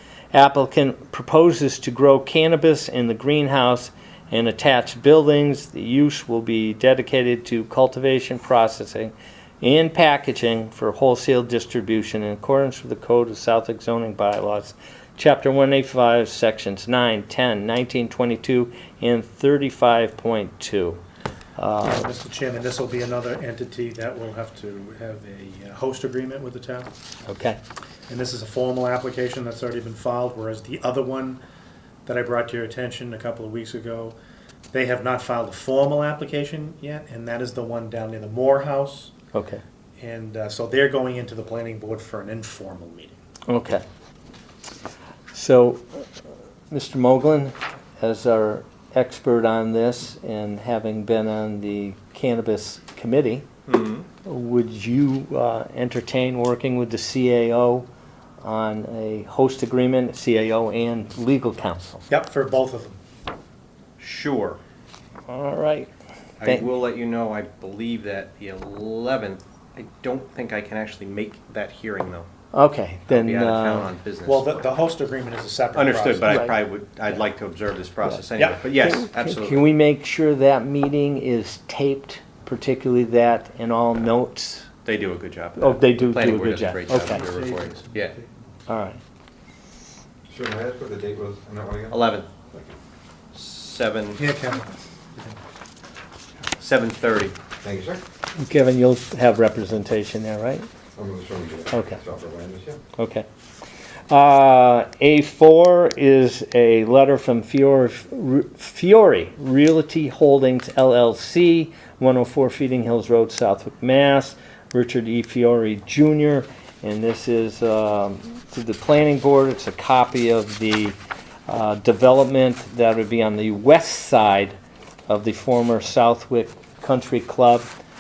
Applicant proposes to grow cannabis in the greenhouse and attached buildings. The use will be dedicated to cultivation, processing, and packaging for wholesale distribution in accordance with the Code of Southwick zoning bylaws, Chapter 185, Sections 9, 10, 19, 22, and 35.2. Uh, Mr. Chairman, this will be another entity that will have to have a uh, host agreement with the town. Okay? And this is a formal application that's already been filed, whereas the other one that I brought to your attention a couple of weeks ago, they have not filed a formal application yet, and that is the one down near the Moore House. Okay. And uh, so they're going into the planning board for an informal meeting. Okay. So, Mr. Moglen, as our expert on this and having been on the cannabis committee, Mm-hmm. would you uh, entertain working with the CAO on a host agreement, CAO and legal counsel? Yep, for both of them. Sure. All right. I Thank- will let you know, I believe that the 11th, I don't think I can actually make that hearing, though. Okay, I'll then. be out of town uh, on business. Well, the, the host agreement is a separate process. Understood, but I Right. probably would, I'd like to observe this process Yeah. anyway. But yes, can- Can absolutely. we make sure that meeting is taped, particularly that and all notes? They do a good job. of Oh, that. they do do Planning a board good does job. great job of Okay. their recordings. Yeah, All right. Sure, may I ask what the date was on that one again? 11th, 7, Here, Kevin. 7:30. Thank you, sir. Kevin, you'll have representation there, right? I'm gonna show you. Okay. Software land use, yeah. Okay. Uh, A4 is a letter from Fiore- Fiore Realty Holdings LLC, 104 Feeding Hills Road, Southwick, Mass. Richard E. Fiore Jr., and this is um, to the planning board. It's a copy of the uh, development that would be on the west side of the former Southwick Country Club.